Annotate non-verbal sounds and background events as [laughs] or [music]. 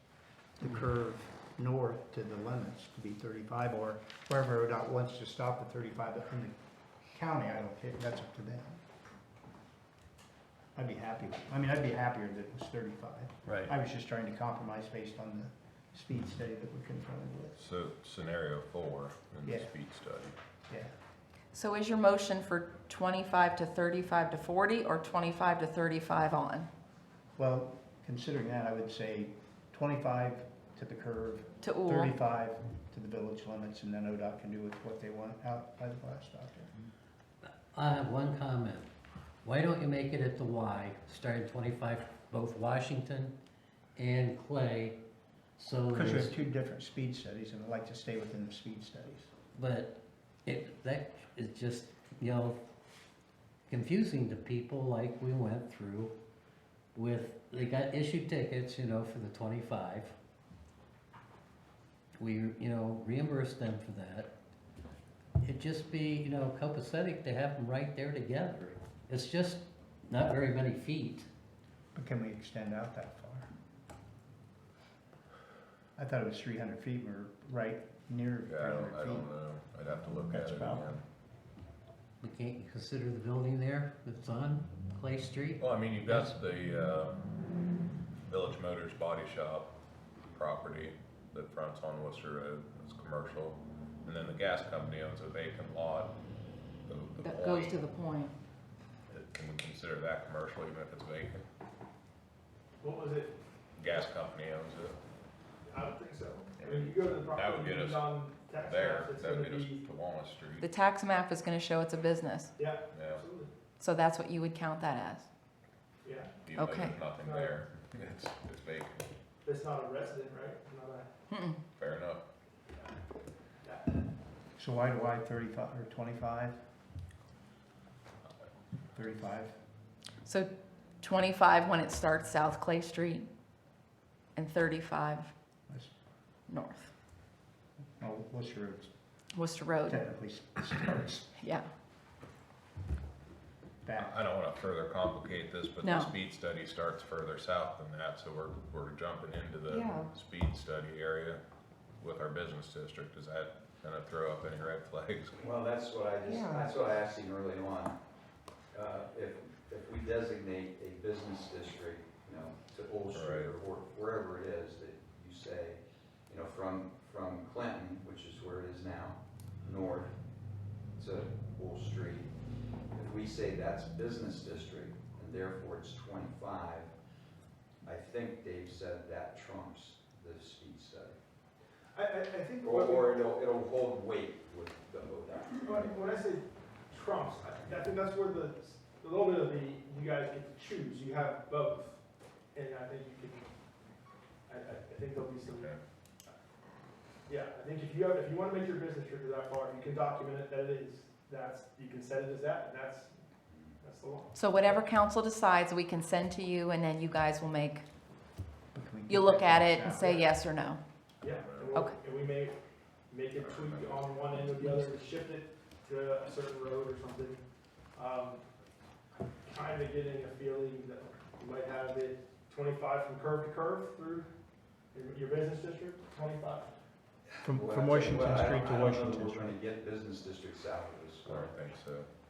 the curve north to the limits to be thirty-five, or wherever ODOT wants to stop at thirty-five in the county, I don't care, that's up to them. I'd be happy, I mean, I'd be happier that it was thirty-five. Right. I was just trying to compromise based on the speed study that we're confronted with, So scenario four in the Yeah. speed study. yeah. So is your motion for twenty-five to thirty-five to forty, or twenty-five to thirty-five on, Well, considering that, I would say twenty-five to the curve, to Ool? thirty-five to the village limits, and then ODOT can do with what they want out by the blast doctor. I have one comment. Why don't you make it at the Y, starting twenty-five, both Washington and Clay? So Because you there's, have two different speed studies, and I'd like to stay within the speed studies. but it, that is just, you know, confusing to people like we went through with, they got issued tickets, you know, for the twenty-five. We, you know, reimbursed them for that. It'd just be, you know, copacetic to have them right there together. It's just not very many feet. But can we extend out that far? I thought it was three hundred feet, we're right near three Yeah, I don't, I hundred feet. don't know. I'd have to look at That's it about- again. We can't consider the building there that's on Clay Street? Well, I mean, you've got the, uh, Village Motors Body Shop property that fronts on Worcester Road. It's commercial. And then the gas company owns a vacant lot. The- the That goes point, to the point. Can we consider that commercial even if it's vacant? What was it? Gas company owns it. I don't think so. I mean, you go to the That would property get us on tax There, maps, it's that gonna would get us be, to Walnut The Street. tax map is gonna show it's a business, yeah, Yeah, absolutely, so that's what you would count that as. yeah. even though Okay. there's nothing there. It's, it's vacant. That's not a resident, right? Not a, Mm-mm. Fair enough. So why do I thirty-five, or twenty-five? Thirty-five, So twenty-five when it starts South Clay Street, and thirty-five That's- north, oh, what's your, Worcester Road, technically starts yeah. back. I don't wanna further complicate this, but No. the speed study starts further south than that, so we're, we're jumping into the Yeah. speed study area with our business district, is that gonna throw up any red flags? [laughs] Well, that's what I just, Yeah. that's what I asked him early on. Uh, If, if we designate a business district, you know, to Old Street or where- wherever it is that you say, you know, from, from Clinton, which is where it is now, north to Old Street, if we say that's business district and therefore it's twenty-five, I think Dave said that trumps the speed study. I, I, I think Or, what, we- or it'll, it'll hold weight with the ODOT. when, when I say trumps, I, I think that's where the, a little bit of the, you guys get to choose, you have both. And I think you can, I, I, I think there'll be some, Okay. yeah, I think if you have, if you wanna make your business trip to that far, you can document it, that it is, that's, you can set it as that, and that's, that's the law. So whatever council decides, we can send to you, and then you guys will make, But can we you'll keep look that at it and down? say yes or no. Yeah, and we'll, Okay. and we may make it tweak on one end or the other, shift it to a certain road or something. Um, Kind of getting a feeling that you might have it twenty-five from curve to curve through your- your business district, twenty-five. From, Well, from I tell you Washington what, I Street don't- to I don't know that Washington We're Street. gonna get business districts out of this, I don't think so.